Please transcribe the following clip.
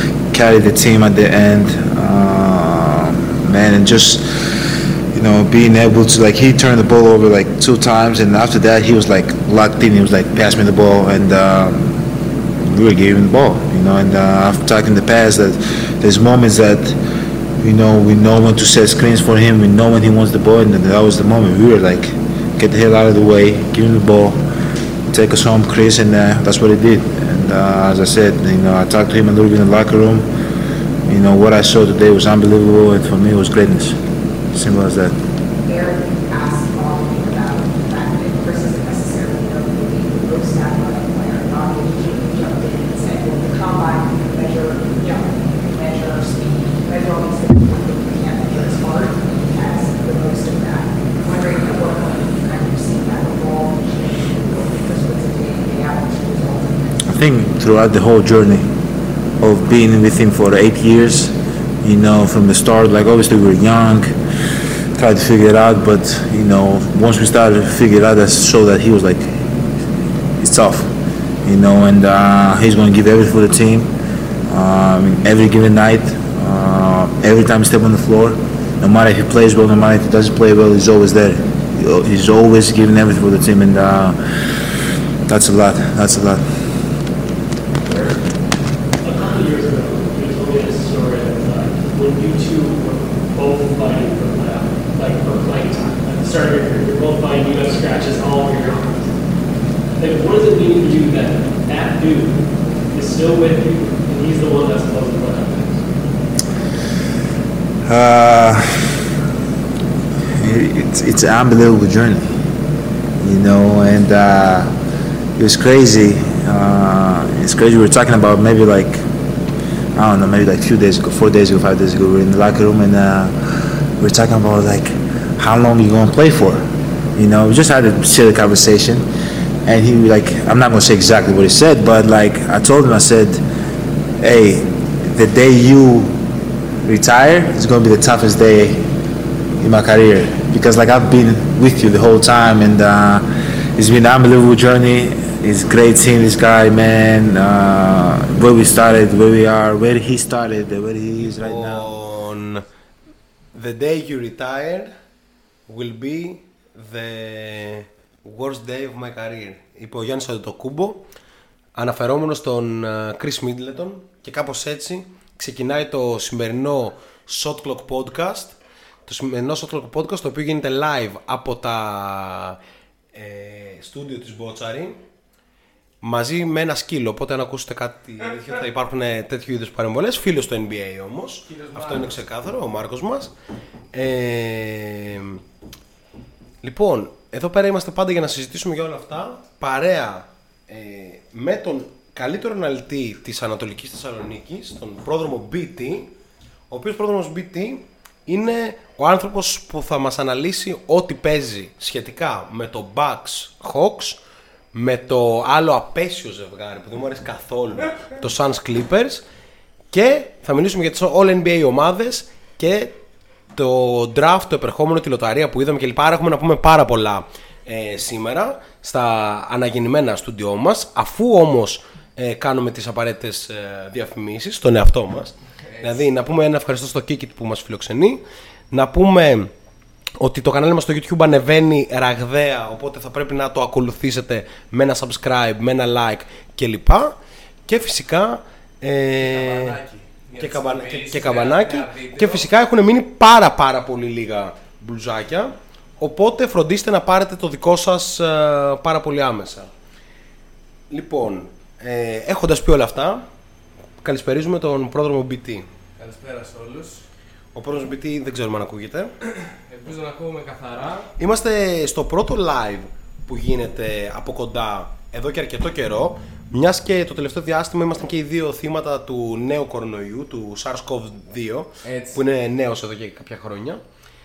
Carried the team at the end. Uh, man, and just, you know, being able to, like, he turned the ball over like two times, and after that, he was like locked in. He was like, pass me the ball, and um, we were giving the ball, you know. And uh, I've talked in the past that there's moments that, you know, we know when to set screens for him, we know when he wants the ball, and that was the moment. We were like, get the hell out of the way, give him the ball, take us home, Chris, and uh, that's what he did. And uh, as I said, you know, I talked to him a little bit in the locker room. You know, what I saw today was unbelievable, and for me, it was greatness. Simple as that. Aaron asked all of you about the fact that Chris isn't necessarily known to be the most athletic player. Obviously, he jumped in and said, well, the combine can measure jump, can measure speed, can measure all these things, but you can't measure his heart. He has the most of that. I'm wondering at what point you kind of see that evolve and change what Chris puts in day in, day out, which results in I throughout the whole journey of being with him for eight years, you know, from the start, like obviously we were young, tried to figure it out, but you know, once we started to figure it out, that showed that he was like, he's tough, you know, and uh, he's going to give everything for the team, um, every given night, uh, every time he step on the floor, no matter if he plays well, no matter if he doesn't play well, he's always there. He's always giving everything for the team, and uh, that's a lot. That's a lot. A couple of years ago, you told me this story of uh, when you two were both fighting for playoff, like for playing time. At the start of your career, you're both fighting, you have scratches all over your arms. Like, what does it mean for you that that dude is still with you and he's the one that's supposed to play out Uh, it's an unbelievable journey, you know, and uh, it was crazy. Uh, it's crazy. We were talking about maybe like I don't know, maybe like a few days ago, four days ago, five days ago. We were in the locker room and uh, we were talking about like how long you gonna play for, you know. We just had a silly conversation, and he like I'm not gonna say exactly what he said, but like I told him, I said, hey, the day you retire is going to be the toughest day in my career because like I've been with you the whole time and uh, it's been an unbelievable journey. It's great seeing this guy, man. Uh, where we started, where we are, where he started, where he is right now. On the day you retire will be the worst day of my career. Είπε ο Γιάννης Αντετοκούμπο, αναφερόμενος στον ε, Chris Middleton και κάπως έτσι ξεκινάει το σημερινό Shot Clock Podcast. Το σημερινό Shot Clock Podcast το οποίο γίνεται live από τα ε, στούντιο της Μπότσαρη μαζί με ένα σκύλο. Οπότε αν ακούσετε κάτι τέτοιο θα υπάρχουν ε, τέτοιου είδους παρεμβολές. Φίλος του NBA όμως. Αυτό είναι ξεκάθαρο, ο Μάρκος μας. Ε, λοιπόν, εδώ πέρα είμαστε πάντα για να συζητήσουμε για όλα αυτά. Παρέα ε, με τον καλύτερο αναλυτή της Ανατολικής Θεσσαλονίκης, τον πρόδρομο BT, ο οποίος πρόδρομος BT είναι ο άνθρωπος που θα μας αναλύσει ό,τι παίζει σχετικά με το Bucks Hawks, με το άλλο απέσιο ζευγάρι που δεν μου αρέσει καθόλου, το Suns Clippers και θα μιλήσουμε για τις All NBA ομάδες και το draft, το επερχόμενο, τη λοταρία που είδαμε κλπ. Άρα έχουμε να πούμε πάρα πολλά ε, σήμερα στα αναγεννημένα στούντιό μας. Αφού όμως ε, κάνουμε τις απαραίτητες ε, διαφημίσεις στον εαυτό μας. Δηλαδή να πούμε ένα ευχαριστώ στο Kikit που μας φιλοξενεί. Να πούμε ότι το κανάλι μας στο YouTube ανεβαίνει ραγδαία οπότε θα πρέπει να το ακολουθήσετε με ένα subscribe, με ένα like κλπ. Και φυσικά... Ε, και, καμπα... και, και καμπανάκι και φυσικά έχουν μείνει πάρα πάρα πολύ λίγα μπλουζάκια οπότε φροντίστε να πάρετε το δικό σας ε, πάρα πολύ άμεσα λοιπόν ε, έχοντας πει όλα αυτά καλησπερίζουμε τον πρόδρομο BT Καλησπέρα σε όλους. ο πρόδρομος BT δεν ξέρουμε αν ακούγεται Ελπίζω να ακούμε καθαρά. Είμαστε στο πρώτο live που γίνεται από κοντά εδώ και αρκετό καιρό. Μιας και το τελευταίο διάστημα ήμασταν και οι δύο θύματα του νέου κορονοϊού, του SARS-CoV-2, Έτσι. που είναι νέος εδώ και κάποια χρόνια.